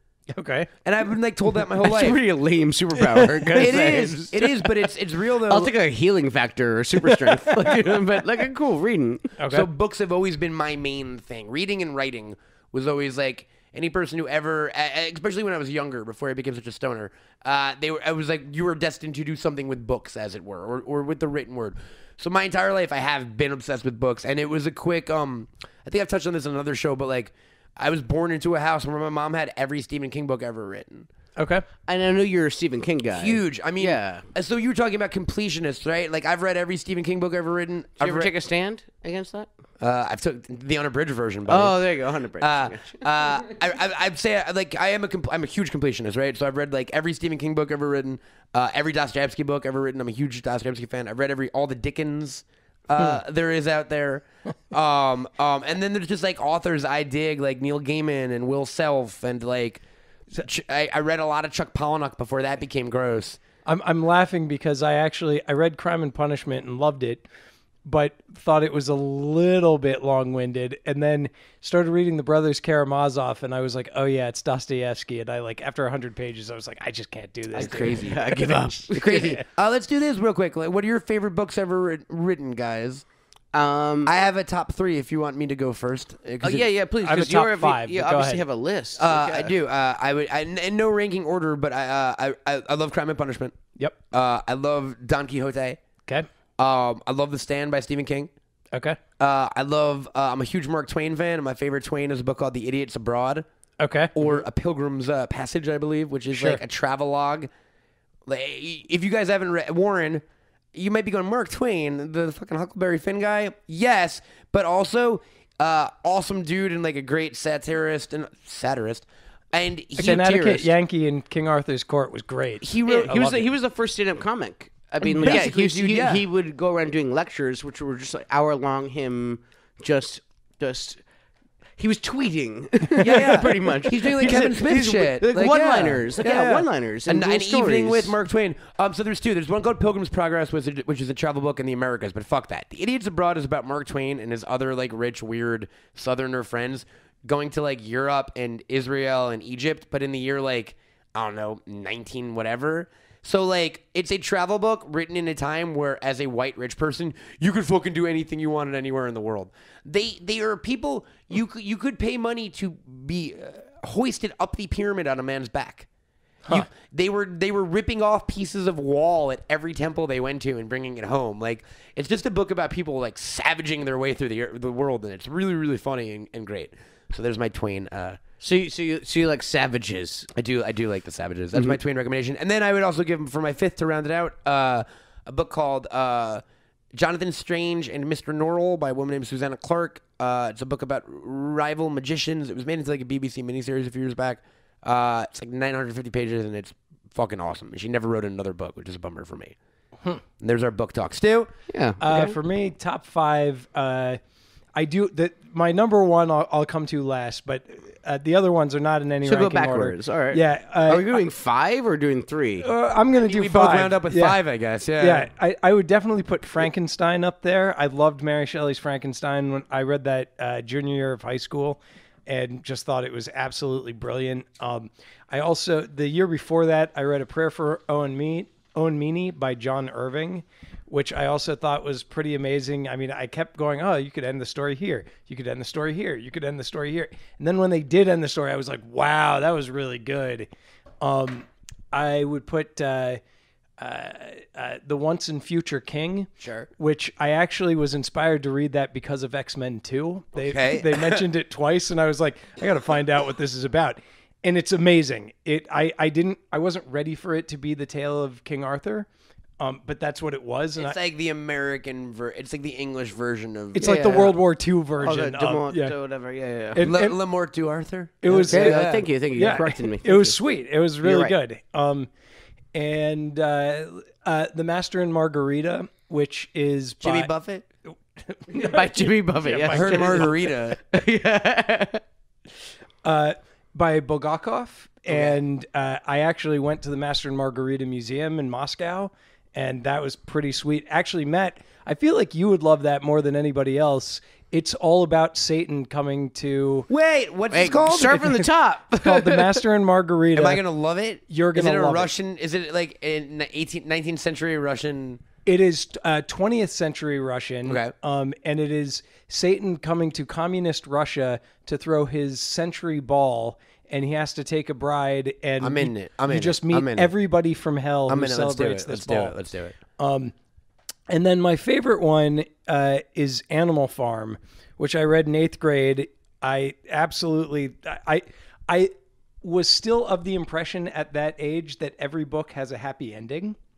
Okay. And I've been like told that my whole That's life. a pretty lame superpower. gotta It say. is. It is. But it's it's real though. I'll take a healing factor or super strength, like, but like a cool reading. Okay. So books have always been my main thing. Reading and writing was always like any person who ever, especially when I was younger, before I became such a stoner, uh, they were. I was like, you were destined to do something with books, as it were, or, or with the written word. So my entire life, I have been obsessed with books, and it was a quick. Um, I think I've touched on this in another show, but like, I was born into a house where my mom had every Stephen King book ever written. Okay. And I know you're a Stephen King guy. Huge. I mean, Yeah. So you were talking about completionists, right? Like I've read every Stephen King book ever written. Did I've you ever read- take a stand against that? uh, I've took the unabridged version. Buddy. Oh, there you go, hundred Uh, uh, I, I, I'd say uh, like I am a compl- I'm a huge completionist, right? So I've read like every Stephen King book ever written, uh, every Dostoevsky book ever written. I'm a huge Dostoevsky fan. I've read every all the Dickens uh, there is out there, um, um, and then there's just like authors I dig like Neil Gaiman and Will Self and like Ch- I, I read a lot of Chuck Palahniuk before that became gross. I'm I'm laughing because I actually I read Crime and Punishment and loved it, but thought it was a little bit long-winded, and then started reading the Brothers Karamazov, and I was like, oh yeah, it's Dostoevsky, and I like after hundred pages, I was like, I just can't do this. dude. Crazy. I give up. Crazy. Uh, let's do this real quick. Like, what are your favorite books ever written, guys? Um, I have a top three if you want me to go first. uh, 'cause oh yeah, yeah, please. I have a 'cause you're top five, You but go obviously ahead. have a list. Uh, Okay. I do. Uh, I would. I, in- in no ranking order, but I, uh, I, I, I love Crime and Punishment. Yep. Uh, I love Don Quixote. Okay. Um, I love The Stand by Stephen King. Okay. Uh, I love. Uh, I'm a huge Mark Twain fan. and My favorite Twain is a book called The Idiots Abroad, Okay. or A Pilgrim's uh, Passage, I believe, which is Sure. like a travelogue. Like, if you guys haven't read Warren, you might be going Mark Twain, the fucking Huckleberry Finn guy. Yes, but also uh, awesome dude and like a great satirist and satirist. And he, Connecticut Satirist. Yankee in King Arthur's Court was great. he wrote. he was the, he was the first stand-up comic. I mean, yeah, he, was, he, yeah. he would go around doing lectures, which were just like hour long. Him just just he was tweeting. Yeah, yeah. pretty much. He's doing like He's- Kevin Smith shit, like, Like, one-liners, like, yeah, one-liners, and and, an evening with Mark Twain. Um, so there's two. There's one called Pilgrim's Progress, which is, which is a travel book in the Americas, but fuck that. The Idiots Abroad is about Mark Twain and his other like rich, weird Southerner friends going to like Europe and Israel and Egypt, but in the year like I don't know, 19 whatever. So like it's a travel book written in a time where as a white rich person, you could fucking do anything you wanted anywhere in the world. They they are people you could you could pay money to be uh, hoisted up the pyramid on a man's back. You, they were they were ripping off pieces of wall at every temple they went to and bringing it home. Like it's just a book about people like savaging their way through the the world, and it's really really funny and, and great. So there's my Twain. Uh, So you, so you, so you like savages? I do I do like the Savages. That's my Twain recommendation. And then I would also give him for my fifth to round it out uh, a book called uh, Jonathan Strange and Mr. Norrell by a woman named Susanna Clarke. Uh, it's a book about rival magicians. It was made into like a BBC miniseries a few years back. Uh, it's like 950 pages and it's fucking awesome. And she never wrote another book, which is a bummer for me. And there's our book talk. Stu, Yeah. Uh, For me, top five. Uh, I do that. My number one, I'll, I'll come to last, but uh, the other ones are not in any so go ranking backwards. order. All right. Yeah. Uh, Are we doing five or doing three? uh, I'm gonna do we five. both round up with Yeah. five, I guess. Yeah. Yeah, I, I would definitely put Frankenstein up there. I loved Mary Shelley's Frankenstein when I read that uh, junior year of high school and just thought it was absolutely brilliant. Um, I also, the year before that, I read A Prayer for Owen, Me- Owen Meany by John Irving, which I also thought was pretty amazing. I mean, I kept going, oh, you could end the story here. You could end the story here. You could end the story here. And then when they did end the story, I was like, wow, that was really good. Um, I would put uh, uh, uh, the Once and Future King. Sure. Which I actually was inspired to read that because of X Men Two. They Okay. they mentioned it twice, and I was like, I got to find out what this is about. And it's amazing. It I I didn't I wasn't ready for it to be the tale of King Arthur, um, but that's what it was. And It's I, like the American ver- It's like the English version of. it's like the yeah. World War II Oh, the version. of, Demont, yeah. whatever. Yeah, yeah. yeah. And- Le, and- Le Mort du Arthur. It was Okay, uh, thank you, thank you. You corrected me. It was you. sweet. It was really right. good. Um, and uh, uh, the Master and Margarita, which is Jimmy by, Buffett. by Jimmy Buffett. Yeah, yes. I heard Margarita. uh, by Bulgakov, and uh, I actually went to the Master and Margarita Museum in Moscow, and that was pretty sweet. Actually, Matt, I feel like you would love that more than anybody else. It's all about Satan coming to Wait, what's Hey, it called? start from the top. called the Master and Margarita. Am I gonna love it? You're gonna it a. Russian? Is it like in 18th, 19th century Russian? It is uh, 20th century Russian. Okay. Um, and it is Satan coming to communist Russia to throw his century ball, and he has to take a bride. And I'm in you- it. I'm you in it. just meet I'm in it. everybody from hell I'm who in it. Let's do celebrates it. this Let's do ball. it. Let's do it. And then my favorite one uh, is Animal Farm, which I read in eighth grade. I absolutely, I, I was still of the impression at that age that every book has a happy ending.